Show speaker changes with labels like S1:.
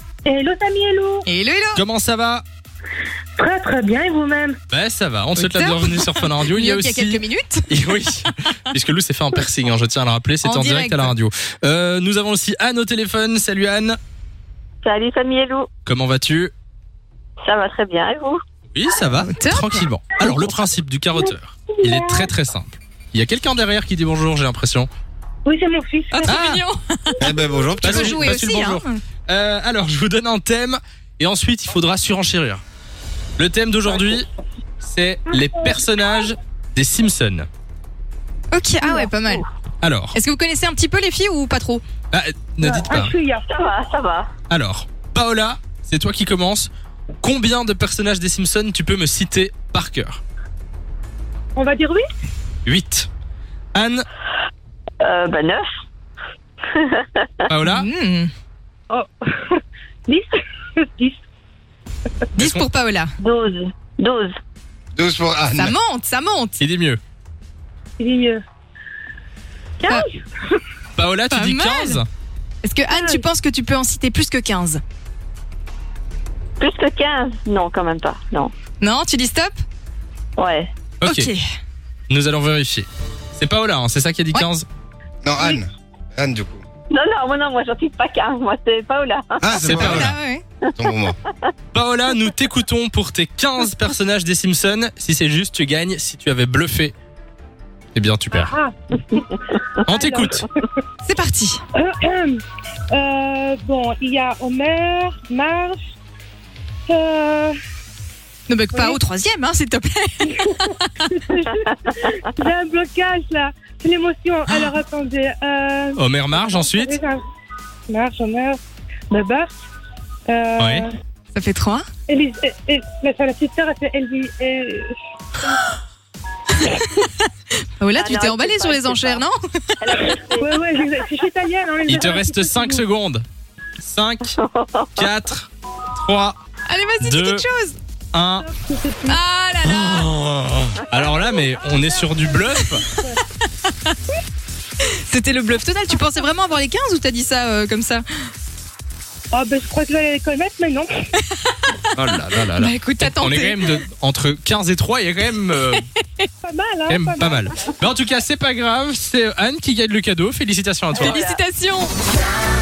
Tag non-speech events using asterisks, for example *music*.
S1: Hello Samy, hello
S2: Hello, hello
S3: comment ça va
S1: Très très bien et vous-même
S3: Bah ça va, on te
S2: Au
S3: souhaite la
S2: top.
S3: bienvenue sur Fun
S2: *laughs*
S3: Radio. Il y a
S2: Mieux qu'il
S3: aussi...
S2: y
S3: *laughs*
S2: a quelques minutes.
S3: Et oui, puisque Lou s'est fait un piercing, hein, je tiens à le rappeler, c'était en,
S2: En
S3: direct.
S2: direct.
S3: à la radio. Euh, nous avons aussi Anne au téléphone. Salut Anne,
S4: Salut Samy Hello,
S3: comment vas-tu
S4: ça va très bien et vous
S3: Oui, ça va,
S2: top.
S3: tranquillement. Alors le principe du carotteur, il est très très simple. Il y a quelqu'un derrière qui dit bonjour, j'ai l'impression.
S1: Oui c'est mon fils.
S2: Ah, trop
S3: Ah.
S2: mignon.
S5: Eh ben bonjour,
S2: Tu
S3: Passe-
S2: peux jouer
S3: passe le
S2: aussi.
S3: bonjour.
S2: hein.
S3: Euh, alors, je vous donne un thème et ensuite il faudra surenchérir. Le thème d'aujourd'hui, c'est les personnages des Simpsons.
S2: Ok, ah ouais, pas mal.
S3: Alors,
S2: Est-ce que vous connaissez un petit peu les filles ou pas trop
S3: ah, ne dites
S1: Ah,
S3: pas.
S1: je suis hier.
S4: Ça va, ça va.
S3: Alors, Paola, c'est toi qui commences. Combien de personnages des Simpsons tu peux me citer par cœur
S1: On va dire oui
S3: 8. Anne,
S4: Euh, bah neuf.
S3: Paola,
S2: Hmm.
S1: 10 10
S2: 10 pour Paola.
S3: Bah,
S4: 12. 12.
S5: 12 pour
S2: Ça
S5: Anne.
S2: monte, ça monte.
S3: il dit mieux.
S1: Et, euh, 15
S4: Ah.
S3: Paola, tu
S2: Pas
S3: dis
S2: mal.
S3: 15
S2: Est-ce que Anne, tu penses que tu peux en citer plus que 15
S4: Plus que 15 Non, quand même pas. Non.
S2: Non, tu dis stop
S4: Ouais.
S3: ok, nous allons vérifier. C'est Paola, hein, c'est ça qui a dit
S2: Ouais.
S3: 15
S5: Non, Anne. Anne du coup.
S4: Non, non, moi, non, moi, j'en suis pas 15. Moi, c'est Paola. hein.
S5: Ah,
S3: C'est
S5: c'est
S3: Paola.
S5: pas
S2: Voilà, ouais.
S5: Ton moment.
S3: Paola, nous t'écoutons pour tes 15 personnages des Simpsons. Si c'est juste, tu gagnes. Si tu avais bluffé, eh bien, tu perds.
S1: Ah,
S3: On t'écoute.
S2: C'est parti.
S1: euh, euh, euh, Bon, il y a Homer, Marge, euh,
S2: Ne bug pas
S1: Oui.
S2: au troisième, hein, s'il te plaît.
S1: j'ai un blocage là, c'est l'émotion.
S3: Ah.
S1: Alors attendez, euh,
S3: Homer Marge ensuite.
S1: j'ai un- Marge, Homer, bah, Bart, euh,
S3: Ouais.
S2: Ça fait 3.
S1: Elise, eh, eh, la, la petite sœur, elle fait Elvis, eh,
S2: Paola, Oh, tu
S4: Alors,
S2: t'es emballée
S4: Ah, c'est
S2: sur
S4: pas-
S2: les
S4: c'est
S2: enchères,
S4: pas.
S2: non
S4: Elle a
S1: *laughs*
S4: fait-
S1: Ouais, ouais, je- je suis italienne. hein,
S3: Il te
S1: elle-
S3: reste 5 secondes. 5, 4, 3,
S2: Allez, vas-y, dis
S3: Deux.
S2: quelque chose.
S3: 1.
S2: Ah là là
S3: Oh. Alors là, mais on est sur du bluff.
S4: Oh.
S2: C'était le bluff total. Tu pensais vraiment avoir les 15 ou t'as dit ça euh, comme ça
S1: Ah, ben je crois que je vais les connaître, mais non. *laughs*
S3: Oh là là là là.
S2: Bah écoute, t'as
S3: On est
S2: tenté.
S3: quand même de- entre 15 et 3, il y a quand même, euh,
S1: Pas mal, hein.
S3: quand même pas mal. Mais en tout cas, c'est pas grave, c'est Anne qui gagne le cadeau. Félicitations à toi.
S2: Félicitations